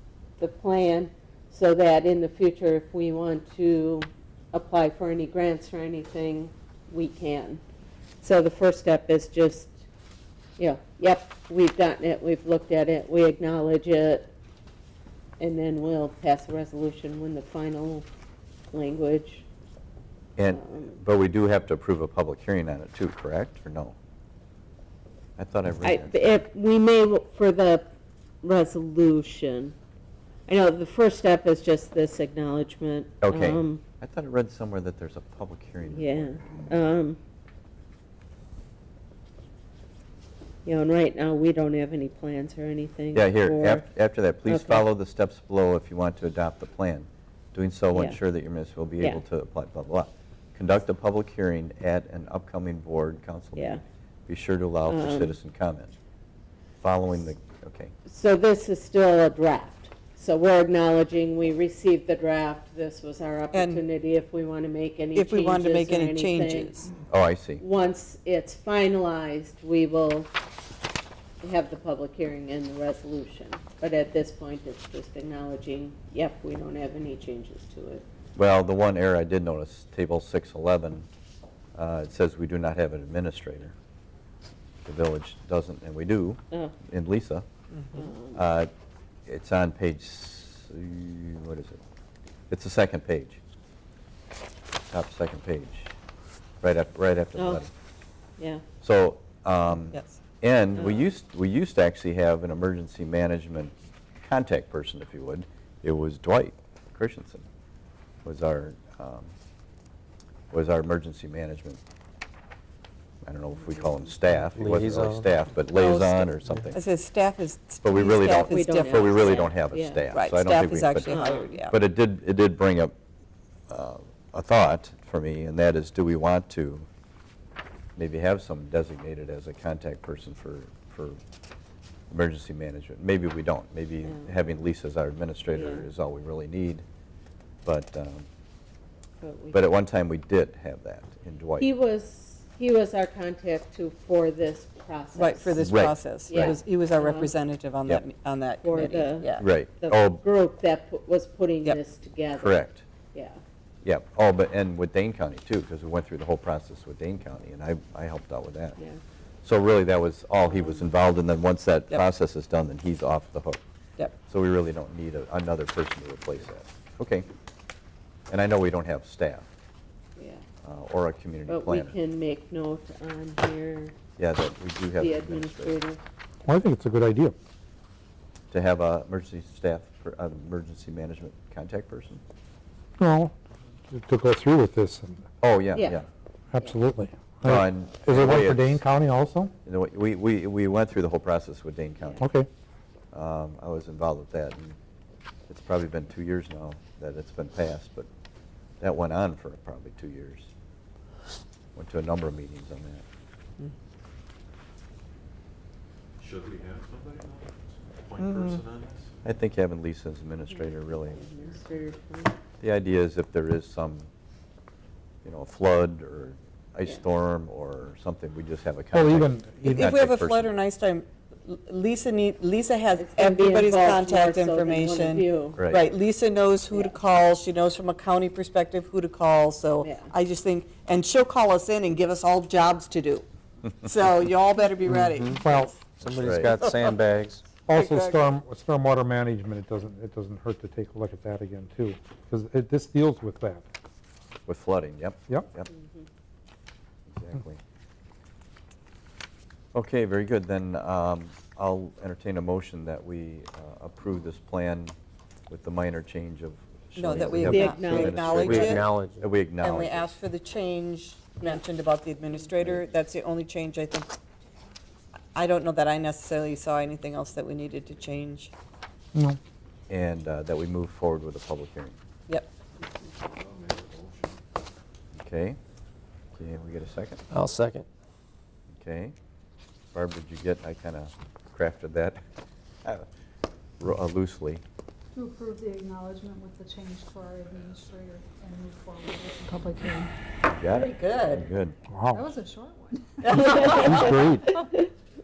the plan so that in the future, if we want to apply for any grants or anything, we can. So the first step is just, you know, yep, we've gotten it, we've looked at it, we acknowledge it, and then we'll pass a resolution when the final language. And, but we do have to approve a public hearing on it too, correct, or no? I thought I I, read that. if, we may, look for the resolution, I know the first step is just this acknowledgement. Okay. Um, I thought I read somewhere that there's a public hearing. Yeah, um. You know, and right now, we don't have any plans or anything. Yeah, here, for- af- after that, please Okay. follow the steps below if you want to adopt the plan. Doing so will Yeah. ensure that your municipal will be Yeah. able to apply, blah, blah. Conduct a public hearing at an upcoming board council Yeah. meeting. Be sure to allow for Um, citizen comment. Following the, okay, So this is still a draft, so we're acknowledging we received the draft, this was our opportunity if we want to make any if changes we wanted to make or any anything. changes. oh, I see. Once it's finalized, we will have the public hearing and the resolution. But at this point, it's just acknowledging, yep, we don't have any changes to it. Well, the one error I did notice, table 611, uh, it says we do not have an administrator. The village doesn't, and we do, Oh, in Lisa. um, Uh, It's on page, s- what is it? It's the second page, top second page, right after, right after the Oh. letter. Yeah, So, um, Yes. Mm-hmm. and we Uh. used, we used to actually have an emergency management contact person, if you would. It was Dwight Christensen, was our, um, was our emergency management, I don't know if we call him staff. He wasn't really Liaison. staff, but liaison or something. I said Oh, staff is, But we really staff don't- is We don't have- But we different. really don't have a Yeah. staff. Right, so I don't staff think we- is but- actually hired, yeah. But it did, it did bring up uh, a thought for me, and that is, do we want to maybe have some designated as a contact person for, for emergency management? Maybe we don't. Maybe Yeah. having Lisa as our administrator Yeah. is all we really need. But, um, but we. but at one time, we did have that in He Dwight. was, he was our contact too for this process. Right, for this Right, process. He right. was, he was our Yeah. Uh-huh. representative on that, Yep. on that For committee, the- yeah. Right. The Oh, group that pu- was putting Yep. this together. correct. Yeah, Yeah. Oh, but, and with Dane County, too, because we went through the whole process with Dane County, and I, I helped out with that. yeah. So really, that was all he was involved in, then once that Yep. process is done, then he's off the hook. Yep. So we really don't need a- another person to replace that. Okay. And I know we don't have staff Yeah, uh, or a community but we planner. can make note on here, Yeah, that we do have the an administrator. administrator. Well, I think it's a good idea. To have a emergency staff, per- an emergency management contact person? Well, to go through with this, and Oh, yeah, Yeah. yeah. absolutely. No, Uh, and- Is there one Yeah, for Dane it's- County also? You know, We, we, we went through the whole process with Dane County. Okay, Um, I was involved with that, and it's probably been two years now that it's been passed, but that went on for probably two years. Went to a number of meetings on that. Should we have somebody on this? Point person on this? Mm-hmm. I think having Lisa as administrator really, Administrator, please. the idea is if there is some, you know, flood or ice Yeah. storm or something, we just have a Well, contact. even- If Not if we have a contact flood or person. an ice storm, L- Lisa need, Lisa has It's gonna be everybody's involved more contact so than one of information. you. Right. Right, Lisa knows who to Yeah. call, she knows from a county perspective who to call, so Yeah. I just think, and she'll call us in and give us all jobs to do. So you all better be ready. Mm-hmm. well, Somebody's got sandbags. also Exactly. storm, stormwater management, it doesn't, it doesn't hurt to take a look at that again too, because this deals with that. With flooding, yep. Yep. Yep. Mm-hmm. Exactly. Okay, very good. Then um, I'll entertain a motion that we uh, approve this plan with the minor change of. No, showing that we have acknow- the we acknowledge administrator- it. We acknowledge it. That we And we acknowledge. asked for the change mentioned about the administrator, that's the only change I think. I don't know that I necessarily saw anything else that we needed to change. No. it, And uh, that we move forward with a public hearing. Yep, I'll make a Oh, motion. Okay? Okay, we get a second? I'll second. Okay. Barb, did you get, I kind of crafted that uh, ro- uh, loosely. To approve the acknowledgement with the change to our administrator and move forward with the public hearing. Got pretty it? good. Good. Wow. That was a short one. That's great.